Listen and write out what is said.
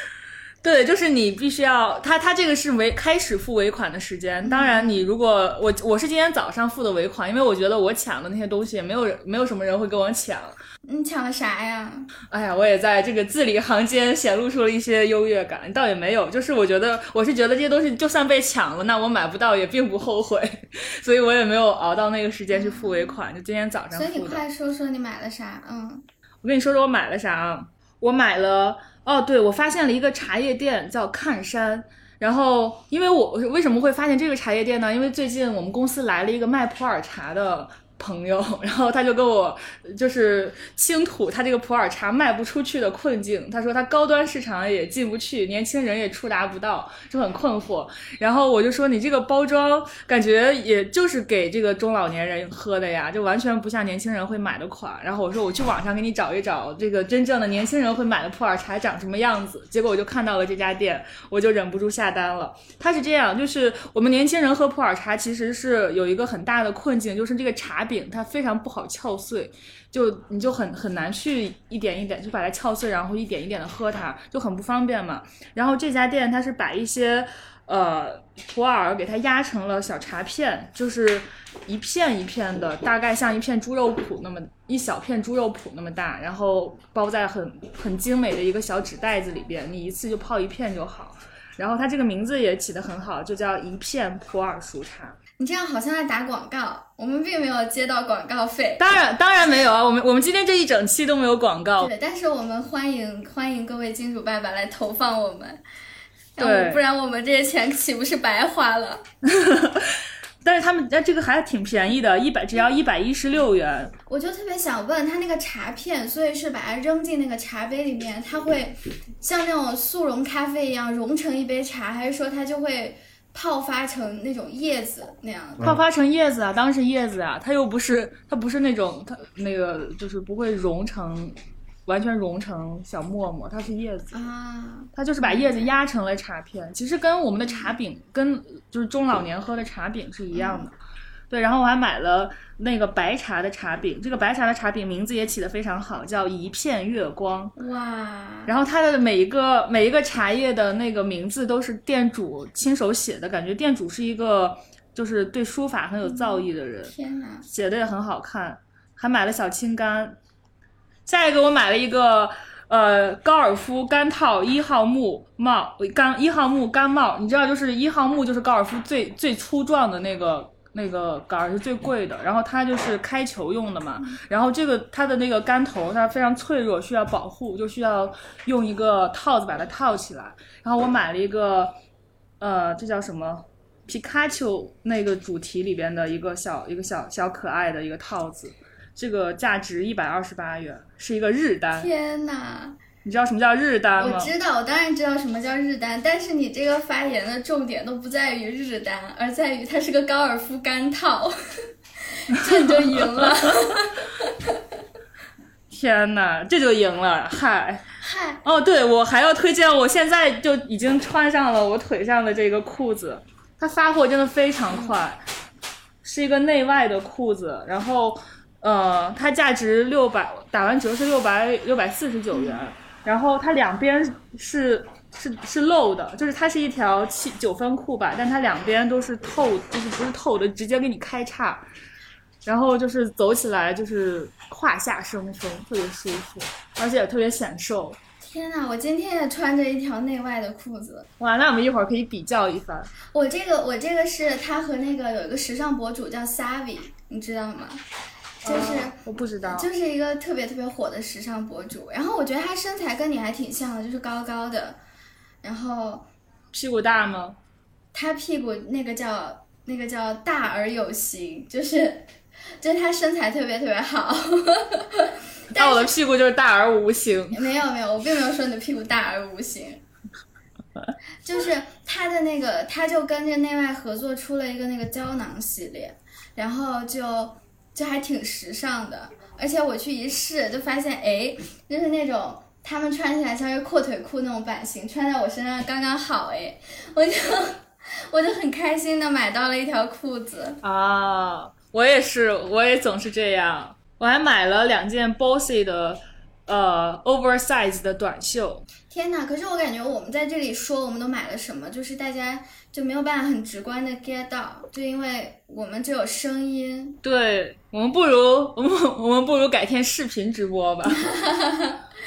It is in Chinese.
对，就是你必须要他，他这个是尾开始付尾款的时间。当然，你如果我我是今天早上付的尾款，因为我觉得我抢的那些东西，没有人没有什么人会跟我抢。你抢了啥呀？哎呀，我也在这个字里行间显露出了一些优越感，倒也没有，就是我觉得我是觉得这些东西就算被抢了，那我买不到也并不后悔，所以我也没有熬到那个时间去付尾款，就今天早上付的。所以你快说说你买了啥？嗯，我跟你说说我买了啥啊？我买了。哦，对，我发现了一个茶叶店叫看山，然后因为我为什么会发现这个茶叶店呢？因为最近我们公司来了一个卖普洱茶的。朋友，然后他就跟我就是倾吐他这个普洱茶卖不出去的困境。他说他高端市场也进不去，年轻人也触达不到，就很困惑。然后我就说你这个包装感觉也就是给这个中老年人喝的呀，就完全不像年轻人会买的款。然后我说我去网上给你找一找这个真正的年轻人会买的普洱茶长什么样子。结果我就看到了这家店，我就忍不住下单了。他是这样，就是我们年轻人喝普洱茶其实是有一个很大的困境，就是这个茶。饼它非常不好撬碎，就你就很很难去一点一点就把它撬碎，然后一点一点的喝它，就很不方便嘛。然后这家店它是把一些呃普洱给它压成了小茶片，就是一片一片的，大概像一片猪肉脯那么一小片猪肉脯那么大，然后包在很很精美的一个小纸袋子里边，你一次就泡一片就好。然后它这个名字也起得很好，就叫一片普洱熟茶。你这样好像在打广告，我们并没有接到广告费。当然，当然没有啊，我们我们今天这一整期都没有广告。对，但是我们欢迎欢迎各位金主爸爸来投放我们，对，不然我们这些钱岂不是白花了？但是他们那这个还挺便宜的，一百只要一百一十六元。我就特别想问他那个茶片，所以是把它扔进那个茶杯里面，它会像那种速溶咖啡一样融成一杯茶，还是说它就会？泡发成那种叶子那样，泡发成叶子啊，当然是叶子啊，它又不是，它不是那种，它那个就是不会融成，完全融成小沫沫，它是叶子。啊，它就是把叶子压成了茶片，其实跟我们的茶饼，跟就是中老年喝的茶饼是一样的。对，然后我还买了那个白茶的茶饼，这个白茶的茶饼名字也起得非常好，叫一片月光。哇！然后它的每一个每一个茶叶的那个名字都是店主亲手写的，感觉店主是一个就是对书法很有造诣的人。天哪！写的也很好看，还买了小青柑。下一个我买了一个呃高尔夫杆套一号木帽杆一号木杆帽，你知道就是一号木就是高尔夫最最粗壮的那个。那个杆儿是最贵的，然后它就是开球用的嘛。然后这个它的那个杆头它非常脆弱，需要保护，就需要用一个套子把它套起来。然后我买了一个，呃，这叫什么？皮卡丘那个主题里边的一个小一个小小可爱的一个套子，这个价值一百二十八元，是一个日单。天哪！你知道什么叫日单吗？我知道，我当然知道什么叫日单。但是你这个发言的重点都不在于日单，而在于它是个高尔夫杆套，这你就赢了。天哪，这就赢了！嗨嗨，哦，对，我还要推荐，我现在就已经穿上了我腿上的这个裤子，它发货真的非常快，是一个内外的裤子，然后呃，它价值六百，打完折是六百六百四十九元。然后它两边是是是漏的，就是它是一条七九分裤吧，但它两边都是透，就是不是透的，直接给你开叉，然后就是走起来就是胯下生风，特别舒服，而且也特别显瘦。天呐，我今天也穿着一条内外的裤子。哇，那我们一会儿可以比较一番。我这个我这个是它和那个有一个时尚博主叫 Savvy，你知道吗？就是我不知道，就是一个特别特别火的时尚博主。然后我觉得他身材跟你还挺像的，就是高高的，然后屁股大吗？他屁股那个叫那个叫大而有型，就是就是他身材特别特别好。但我的屁股就是大而无形。没有没有，我并没有说你的屁股大而无形。就是他的那个，他就跟着内外合作出了一个那个胶囊系列，然后就就还挺时尚的。而且我去一试，就发现哎，就是那种他们穿起来像是阔腿裤那种版型，穿在我身上刚刚好哎，我就我就很开心的买到了一条裤子啊！我也是，我也总是这样。我还买了两件 Bossy 的呃 oversize 的短袖。天哪！可是我感觉我们在这里说我们都买了什么，就是大家就没有办法很直观的 get 到，就因为我们只有声音。对我们不如我们我们不如改天视频直播吧。